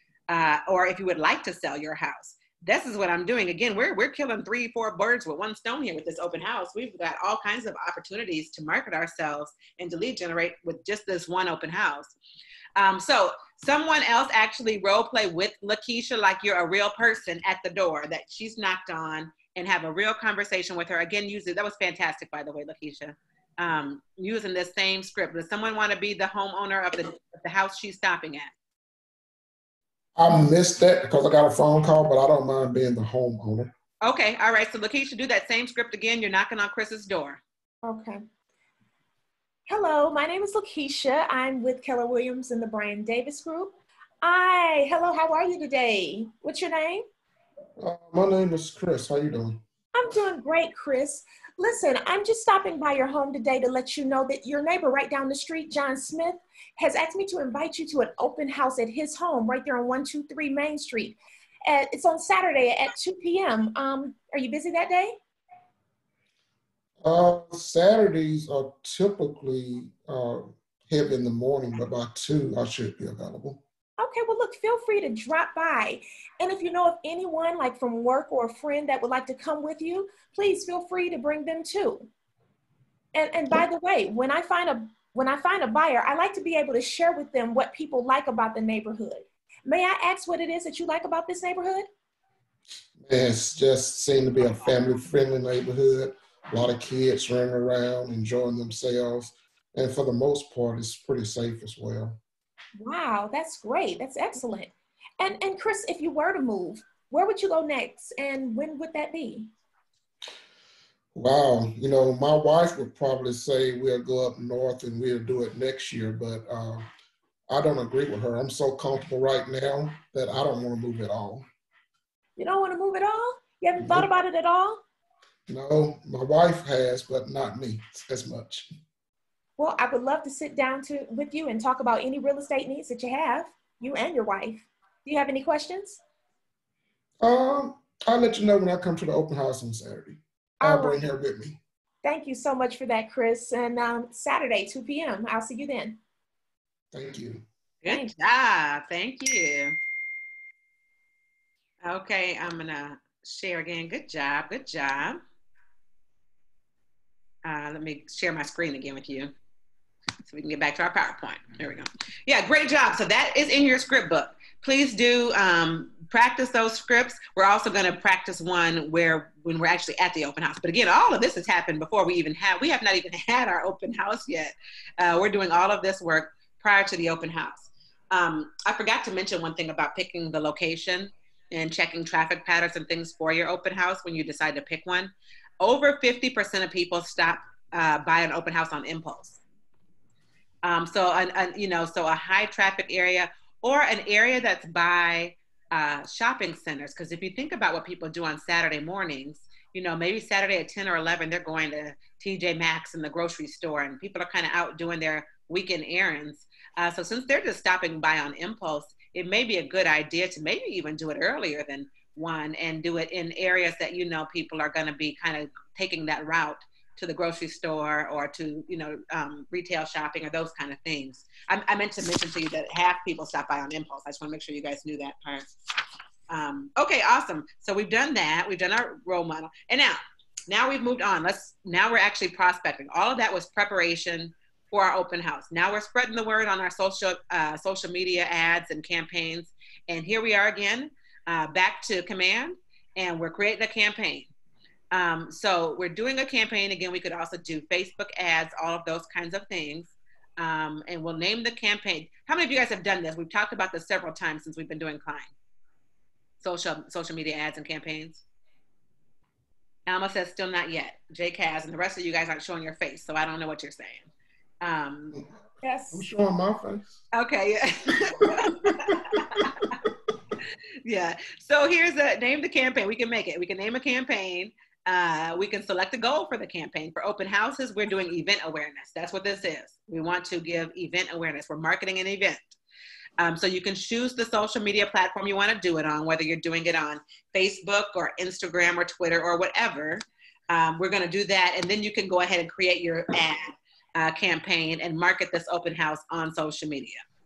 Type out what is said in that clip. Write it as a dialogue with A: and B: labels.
A: uh, or if you would like to sell your house. This is what I'm doing. Again, we're, we're killing three, four birds with one stone here with this open house. We've got all kinds of opportunities to market ourselves and to lead generate with just this one open house. Um, so someone else actually role play with Lakeisha like you're a real person at the door that she's knocked on and have a real conversation with her. Again, use it. That was fantastic, by the way, Lakeisha. Um, using the same script. Does someone want to be the homeowner of the, of the house she's stopping at?
B: I missed that because I got a phone call, but I don't mind being the homeowner.
A: Okay, all right. So Lakeisha, do that same script again. You're knocking on Chris's door.
C: Okay. Hello, my name is Lakeisha. I'm with Keller Williams and the Brian Davis Group. Hi, hello, how are you today? What's your name?
B: Uh, my name is Chris. How you doing?
C: I'm doing great, Chris. Listen, I'm just stopping by your home today to let you know that your neighbor right down the street, John Smith, has asked me to invite you to an open house at his home right there on 123 Main Street. It's on Saturday at 2 p.m. Um, are you busy that day?
B: Uh, Saturdays are typically uh, heavy in the morning, but by two, I should be available.
C: Okay, well, look, feel free to drop by. And if you know of anyone, like from work or a friend that would like to come with you, please feel free to bring them too. And, and by the way, when I find a when I find a buyer, I like to be able to share with them what people like about the neighborhood. May I ask what it is that you like about this neighborhood?
B: It's just seemed to be a family friendly neighborhood. A lot of kids running around, enjoying themselves. And for the most part, it's pretty safe as well.
C: Wow, that's great. That's excellent. And and Chris, if you were to move, where would you go next and when would that be?
B: Wow, you know, my wife would probably say we'll go up north and we'll do it next year, but uh, I don't agree with her. I'm so comfortable right now that I don't want to move at all.
C: You don't want to move at all? You haven't thought about it at all?
B: No, my wife has, but not me as much.
C: Well, I would love to sit down to with you and talk about any real estate needs that you have, you and your wife. Do you have any questions?
B: Um, I'll let you know when I come to the open house on Saturday. I'll
C: All
B: bring her with me.
C: Thank you so much for that, Chris. And um, Saturday, 2 p.m. I'll see you then.
B: Thank you.
A: Good job. Thank you. Okay, I'm gonna share again. Good job. Good job. Uh, let me share my screen again with you so we can get back to our PowerPoint. There we go. Yeah, great job. So that is in your script book. Please do um, practice those scripts. We're also going to practice one where when we're actually at the open house. But again, all of this has happened before we even have. We have not even had our open house yet. Uh, we're doing all of this work prior to the open house. Um, I forgot to mention one thing about picking the location and checking traffic patterns and things for your open house when you decide to pick one. Over 50% of people stop uh, by an open house on impulse. Um, so, an, an, you know, so a high traffic area or an area that's by uh, shopping centers. Because if you think about what people do on Saturday mornings, you know, maybe Saturday at 10 or 11, they're going to TJ Maxx and the grocery store, and people are kind of out doing their weekend errands. Uh, so, since they're just stopping by on impulse, it may be a good idea to maybe even do it earlier than one and do it in areas that you know people are going to be kind of taking that route to the grocery store or to you know um, retail shopping or those kind of things. I, I, meant to mention to you that half people stop by on impulse. I just want to make sure you guys knew that part. Um, okay, awesome. So we've done that. We've done our role model, and now now we've moved on. Let's now we're actually prospecting. All of that was preparation for our open house. Now we're spreading the word on our social uh, social media ads and campaigns. And here we are again, uh, back to command, and we're creating a campaign. Um, so we're doing a campaign again. We could also do Facebook ads, all of those kinds of things. Um, and we'll name the campaign. How many of you guys have done this? We've talked about this several times since we've been doing Klein. Social social media ads and campaigns. Alma says still not yet. Jake has, and the rest of you guys aren't showing your face, so I don't know what you're saying. Um,
C: yes.
B: I'm showing my face.
A: Okay. Yeah. So here's a name the campaign. We can make it. We can name a campaign. Uh, we can select a goal for the campaign. For open houses, we're doing event awareness. That's what this is. We want to give event awareness. We're marketing an event. Um, so you can choose the social media platform you want to do it on, whether you're doing it on Facebook or Instagram or Twitter or whatever. Um, we're going to do that, and then you can go ahead and create your ad uh, campaign and market this open house on social media.